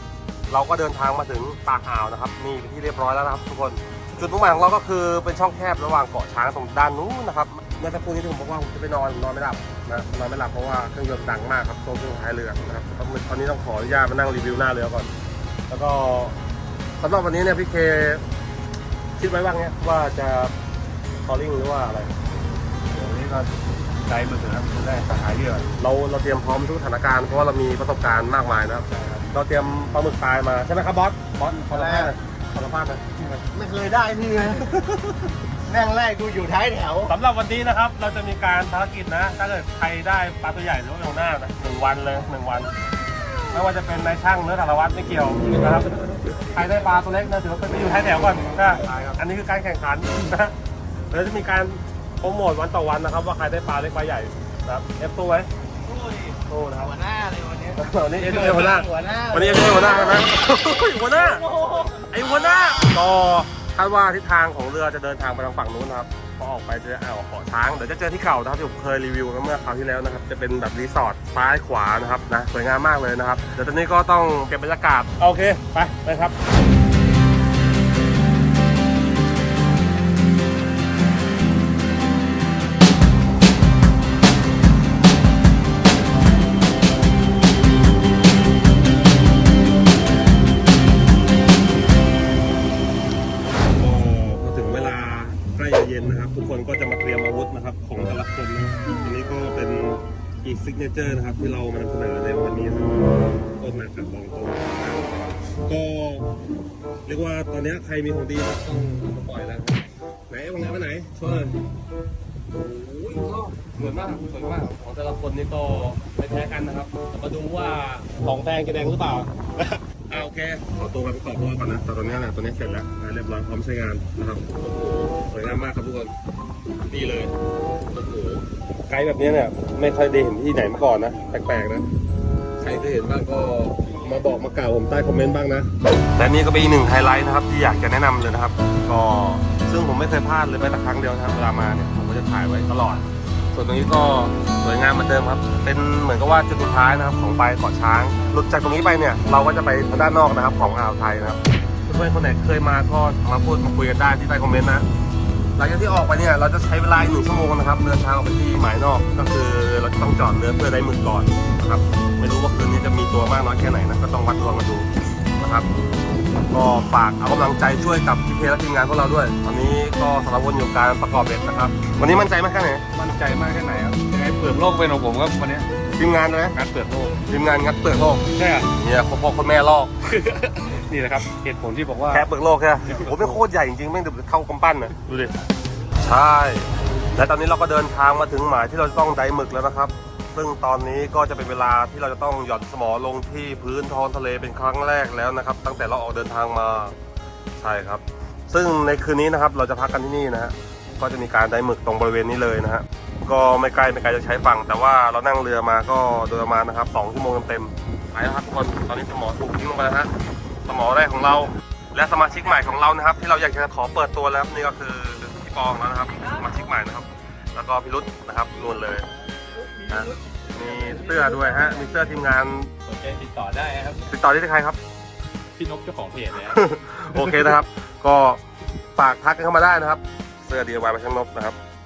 เราก็เดินทางมาถึงปากอ่าวนะครับนี่เป็นที่เรียบร้อยแล้วนะครับ ทุกคนจุดมุ่งหมายของเราก็คือเป็นช่องแคบระหว่างเกาะช้างตรงด้านนู้นนะครับเมื่อสักครู่นี้ที่ผมบอกว่าผมจะไปนอนนอนไม่หลับนะนอนไม่หลับเพราะว่าเครื่องยนต์ดังมากครับตรงช่วงท้ายเรือนะครับตอนนี้ต้องขออนุญาตมานั่งรีวิวหน้าเรือก่อน แล้วก็สำหรับวันนี้เนี่ยพี่เคคิดไว้ว่าไงว่าจะคอลลิ่งหรือว่าอะไรวันนี้ก็ ใจมือถือครับได้สหายเยอะเราเราเตรียมพร้อมทุกสถานการณ์เพราะว่าเรามีประสบการณ์มากมายนะครับ เราเตรียมปลาหมึกตายมาใช่ไหมครับบอสบอสขอสัมภาษณ์หน่อยขอสัมภาษณ์หน่อยไม่เคยได้นี่เลยแม่งแรกกูอยู่ท้ายแถว สำหรับวันนี้นะครับ เราจะมีการภารกิจนะ ถ้าเกิดใครได้ปลาตัวใหญ่หรือว่าตัวหน้านะหนึ่งวันเลยหนึ่งวัน ไม่ว่าจะเป็นนายช่างหรือสารวัตรไม่เกี่ยวนะครับ ใครได้ปลาตัวเล็กนะถือว่าไปอยู่ท้ายแถวก่อนนะอันนี้คือการแข่งขันนะเดี๋ยวจะมีการโป รโมทวันต่อวันนะครับ ว่าใครได้ปลาเล็กปลาใหญ่นะครับเอฟตู้ไหมตู้นะครับหัวหน้าเลยวันนี้วันนี้เอฟเอหัวหน้าหัวหน้าวันนี้เอฟเอหัวหน้านะหัวหน้าไอ้หัวหน้าก็คาดว่าทิศทางของเรือจะเดินทางไปทางฝั่งนู้นนะครับพอออกไปจะอ่าวเกาะช้างเดี๋ยวจะเจอที่เก่านะครับที่ผมเคยรีวิวเมื่อคราวที่แล้วนะครับ จะเป็นแบบรีสอร์ทซ้ายขวานะครับนะสวยงามมากเลยนะครับเดี๋ยวตอนนี้ก็ต้องเก็บบรรยากาศโอเคไปไปครับ เรียกว่าตอนนี้ใครมีของดีครับต้องมาปล่อยแล้วนะครับไหนวางไหนไปไหนโชว์เลยโอ้ยชอบสวยมากสวยมากของแต่ละคนนี่ก็ไม่แพ้กันนะครับแต่มาดูว่าของแดงจะแดงหรือเปล่าอ่าโอเคขอตัวไปประกอบตัวก่อนนะแต่ตอนนี้เนี่ยตัวนี้เสร็จแล้วนะเรียบร้อยพร้อมใช้งานนะครับโอ้โหสวยงามมากครับทุกคนดีเลยโอ้โหไกด์แบบนี้เนี่ยไม่เคยได้เห็นที่ไหนมาก่อนนะแปลกๆนะใครเคยเห็นบ้างก็ มาบอกมากล่าวผมใต้คอมเมนต์บ้างนะและนี่ก็เป็นอีกหนึ่งไฮไลท์นะครับที่อยากจะแนะนำเลยนะครับ ก็ซึ่งผมไม่เคยพลาดเลยแม้แต่ครั้งเดียวนะครับเวลามาเนี่ยผมก็จะถ่ายไว้ตลอด ส่วนตรงนี้ก็สวยงามเหมือนเดิมครับ เป็นเหมือนกับว่าจุดสุดท้ายนะครับของไปเกาะช้างหลุดจากตรงนี้ไปเนี่ยเราก็จะไปทางด้านนอกนะครับของอ่าวไทยนะครับเพื่อนๆคนไหนเคยมาก็มาพูดมาคุยกันได้ที่ใต้คอมเมนต์นะ หลังจากที่ออกไปเนี่ยเราจะใช้เวลาอีกหนึ่งชั่วโมงนะครับเดินทางออกไปที่หมายนอกก็คือเราจะต้องจอดเรือเพื่อได้หมึกก่อนนะครับ ไม่รู้ว่าคืนนี้จะมีตัวมากน้อยแค่ไหนนะก็ต้องวัดดวงกันดูนะครับก็ฝากเอากำลังใจช่วยกับพี่เพและทีมงานพวกเราด้วยตอนนี้ก็สารวนอยู่กับการประกอบเบ็ดนะครับ วันนี้มั่นใจมากแค่ไหนมั่นใจมากแค่ไหนครับยังไงเปิดโลกเป็นของผมครับวันเนี้ยทีมงานนะงานเปิดโลกทีมงานงัดเปลือกโลกใช่อะเนี่ยพ่อพ่อคนแม่ลอกนี่แหละครับเหตุผลที่บอกว่าแค่เปลือกโลกแค่โอ้โหเป็นโคตรใหญ่จริงๆแม่งเท่ากำปั้นน่ะดูดิใช่และตอนนี้เราก็เดินทางมาถึงหมายที่เราจะต้องไดหมึกแล้วนะครับ ซึ่งตอนนี้ก็จะเป็นเวลาที่เราจะต้องหย่อนสมอลงที่พื้นท้องทะเลเป็นครั้งแรกแล้วนะครับ ตั้งแต่เราออกเดินทางมาใช่ครับ ซึ่งในคืนนี้นะครับเราจะพักกันที่นี่นะฮะก็จะมีการไดหมึกตรงบริเวณนี้เลยนะฮะก็ไม่ไกลไม่ไกลจากชายฝั่ง แต่ว่าเรานั่งเรือมาก็โดยประมาณนะครับสองชั่วโมงเต็มๆไปแล้วครับทุกคนตอนนี้สมอถูกทิ้งลงไปแล้วฮะสมอแรกของเรา และสมาชิกใหม่ของเรานะครับ ที่เราอยากจะขอเปิดตัวแล้วนี่ก็คือพี่ปองแล้วนะครับสมาชิกใหม่นะครับ แล้วก็พี่รุธนะครับนวลเลย นะมีเสื้อด้วยฮะ มีเสื้อทีมงาน สนใจติดต่อได้ครับติดต่อได้ที่ใครครับ พี่นกเจ้าของเพจเลยโอเคนะครับ ก็ฝากทักกันเข้ามาได้นะครับ เสื้อ DIY ไปช่างนบนะครับ